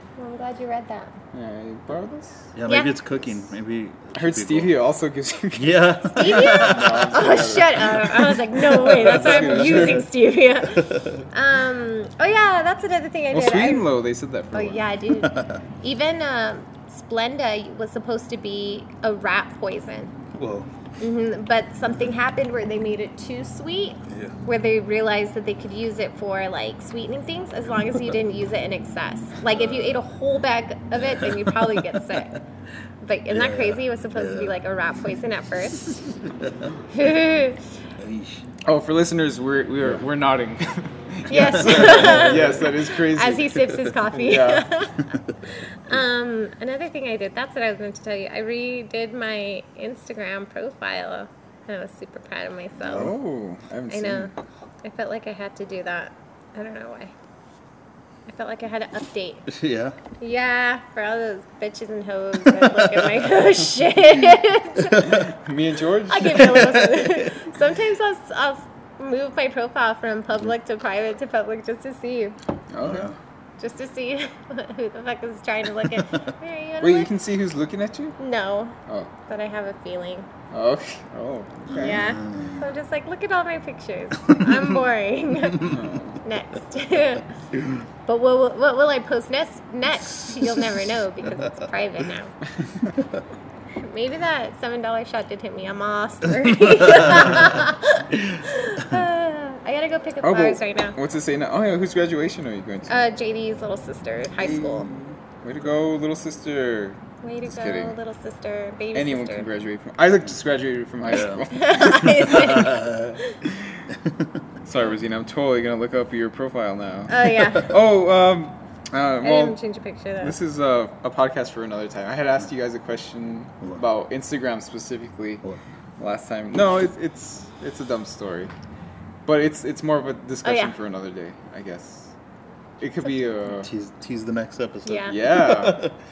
Well, I'm glad you read that. Yeah, you borrow this. Yeah, maybe Yeah. it's cooking. Maybe. I heard it'd be stevia also gives you. cool. Yeah. Oh, shut up. I was like, no way. That's why I'm using stevia. Um, oh, yeah, that's another thing I Well, did. sweet and I, low. They said that for. oh, a while. yeah, dude. Even um Splenda was supposed to be a rat poison. Whoa. hmm But something happened where they made it too sweet, Yeah. where they realized that they could use it for like sweetening things as long as you didn't use it in excess. Like if you ate a whole bag of it, then you'd probably get sick. But isn't that Yeah. crazy? It was supposed to be Yeah. like a rat poison at first. Eesh. Oh, for listeners, we're we're we're nodding. Yes. yes, that is crazy. As he sips his coffee. Yeah. um, another thing I did, that's what I was meant to tell you. I redid my Instagram profile and I was super proud of myself. Oh, I haven't I seen. know. I felt like I had to do that. I don't know why. I felt like I had to update. yeah. Yeah, for all those bitches and hoes that look at my oh shit. Me and George. I give you a little. Sometimes I'll, I'll move my profile from public to private to public just to see. Okay. Yeah. just to see who the fuck is trying to look at. Mary, you wanna Wait, you look? can see who's looking at you. No, Oh. but I have a feeling. Oh, Okay. Oh. Okay. Yeah. So I'm just like, look at all my pictures. I'm boring. oh. next. but what will, what will I post next? Next, you'll never know because it's private now. Maybe that seven dollar shot did hit me. I'm all sturdy. I gotta go pick up Oh, but flowers right now. What's it say now? Oh, yeah. Whose graduation are you going to? Uh, JD's little sister, Oh, high school. Way to go, little sister. Way to Mm. Just go, kidding. little sister, baby Anyone sister. can graduate from. Isaac just graduated from high Yeah. school. oh Sorry, Rosina. I'm totally gonna look up your profile now. yeah. oh, um, uh, Uh, I well, didn't change a picture though. this is a, a podcast for another time. I had asked you guys a question What? about Instagram specifically What? last time. No, it's it's it's a dumb story, but it's it's more of a discussion yeah. for another day, I guess. It could be a. Tease, tease the next episode. Yeah. Yeah.